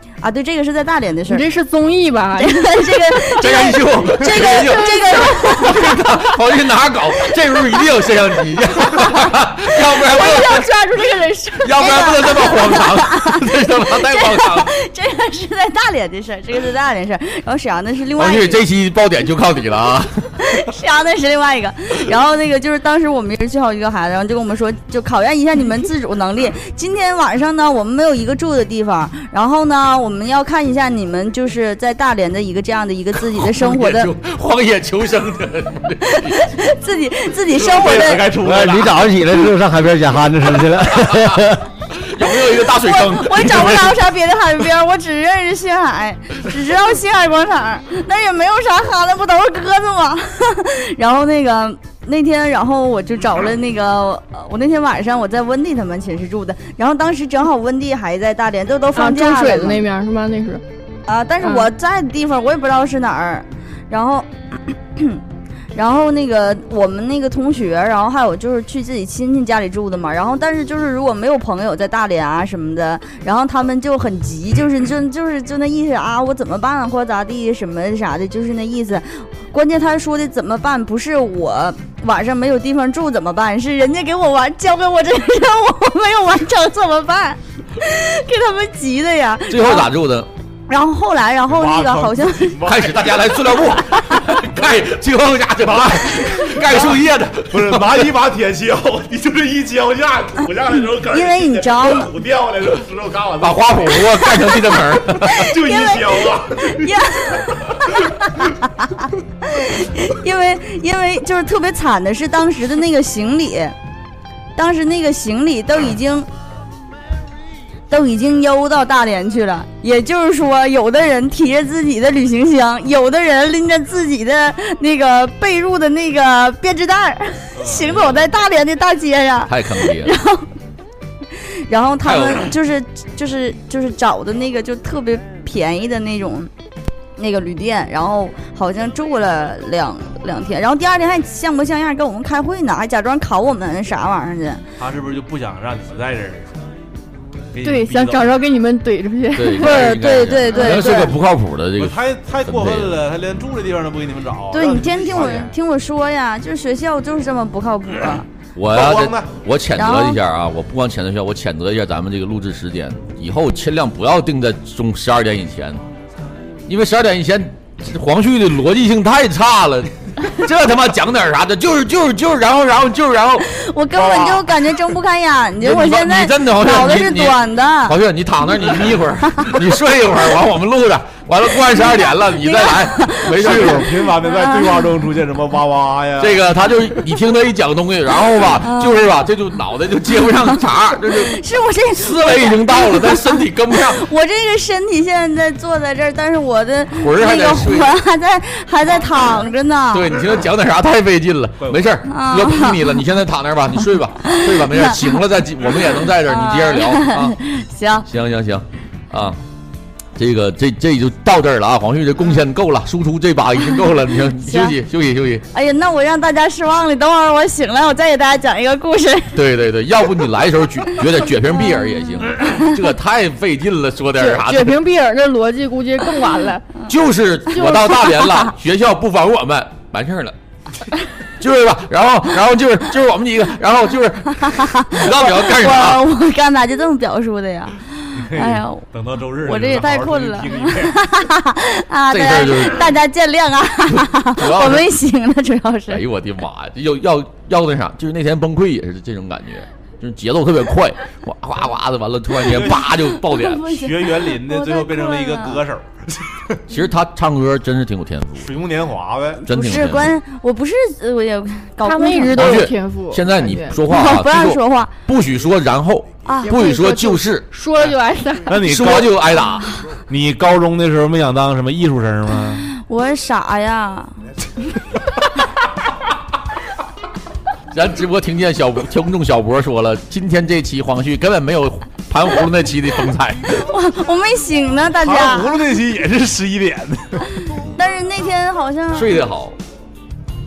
啊，对，这个是在大连的事你儿。这是综艺吧？ 这个这个秀，这个这个跑去哪儿搞？这时候一定有摄像 机，要不然不能，要抓住这个人设，要不然不能这么荒唐， 这他妈太荒唐了。这个是在大连的事儿，这个是在大连事儿。然后沈阳的是另外王一旭，个，这期爆点就靠你了啊！沈阳的是另外一个。然后那个就是当时我们也是最好一个孩子，然后就跟我们说，就考验一下你们自主能力。今天晚上呢，我们没有一个住的地方，然后呢，我们要看一下你们就是在大连的一个这样的一个自己的生活的荒野求生的，自己自己 生活也的该出我哎来了你。早上起来就上海边捡憨子吃 去了，有没有一个大水我坑？我找不着啥别的海边，我只认识星海，只知道星海广场，那也没有啥哈的，不都是鸽子吗？ 然后那个那天，然后我就找了那个，呃我那天晚上我在温蒂他们寝室住的，然后当时正好温蒂还在大连，这都啊，放假种了水的嘛那面是吗？那是啊，但是我在的地方我也不知道是哪儿，然后。 然后那个我们那个同学，然后还有就是去自己亲戚家里住的嘛。然后但是就是如果没有朋友在大连啊什么的，然后他们就很急，就是就就是就那意思啊，我怎么办啊或者咋地什么啥的，就是那意思。关键他说的怎么办，不是我晚上没有地方住怎么办，是人家给我完交给我这个任务我没有完成怎么办， 给他们急的呀。 最后咋住的？然后后来，然后那个好 像开始大家来塑料 布，盖最后家这把盖树叶子，不是拿一把铁锹，你就是一锹下土下来之后， 因为你知道吗土掉下来之后，石头嘎 往把花圃啊盖成地震盆 儿。就一锹啊，因因为因为就是特别惨的是当时的那个行李，当时那个行李都已经。都已经邮到大连去了，也就是说，有的人提着自己的旅行箱，有的人拎着自己的那个被褥的那个编织袋儿， 行走在大连的大街上。太坑爹了！然后他还们就是就是就是找的那个就特别便宜的那种那个旅店，然后好像住了两两天，然后第二天还像模像样跟我们开会呢，还假装考我们啥玩意儿去。他是不是就不想让你们在这儿？给你对，逼想到找着给你们怼出去。对，对对对可能对是个对。不靠谱的这不个是。太太过分了，他连住的地方都不给你们哦找。对让你先听们我去花钱听我说呀，就是学校就是这么不靠谱、啊 我呀，曝光这呗我谴责一下啊！我不光谴责一下，我谴责一下咱们这个录制时间，以后尽量不要定在中十二点以前，因为十二点以前，黄旭的逻辑性太差 了，这他妈讲点儿啥的，就是就是就是，然后然后就是然后，我根本就感觉睁不开眼睛。你我现在你真的好像脑袋你是你短的。黄旭你躺那儿你眯一会儿，你睡一会儿，完我们录着，完了过完十二点了你再 来，没事室儿友。频繁的在对话中出现什么哇哇呀，这个他就是你听他一讲东西，然后吧，就是吧，这就脑袋就接不上茬儿， 就是是我这思维已经到了，但身体跟不上。我这个身体现在坐在这儿，但是我的魂儿还那在个睡魂还在还在躺着呢。对你听他讲点啥太费劲了，没事儿，啊哥不逼你了，你现在躺那儿吧，你 睡吧，睡吧，没事儿，醒了再接，我们也能在这儿，你接着聊啊，行，行行行，啊。这个这这就到这儿了啊！黄旭这贡献够了，输出这把已经够了，你行，你休息休息休息。哎呀，那我让大家失望了。等会儿我醒来，我再给大家讲一个故事。对对对，要不你来的时候撅撅点撅瓶敝耳也行， 这太费劲了，说点啥撅的。平蔽耳，这逻辑估计更完了。就是我到大连 了，学校不防我们，完事儿了。 就是吧，然后，然后就是就是我们几个，然后 就是，你到底要干啥？我我刚才就这么表述的呀。哎呀，等到周日，我这也太困了你们好好听一遍啊，这大事儿家就是大家见谅主啊，要 我是没醒呢，主要哎是。呦我的妈呀！要要要那啥，就是那天崩溃也是这种感觉，就是节奏特别快，哗哗哗的，完了突然间叭就爆点。 学园林的，最后变成了一个歌手，其实他唱歌真是挺有天赋，水木年华呗。真不挺是有天赋。关，我不是呃我也搞他们一直都都王有俊天赋。现在你感觉说话不啊，不让记住说话不许说然后，啊。不许说就是，说了就挨打。 那你说就挨打。你高中的时候没想当什么艺术生吗？我傻呀，咱直播听见小博听众小博说了，今天这期黄旭根本没有盘葫芦那期的风 采。 我我没醒呢，大糖家。葫芦那期也是十一点的，但是那天好像睡得好，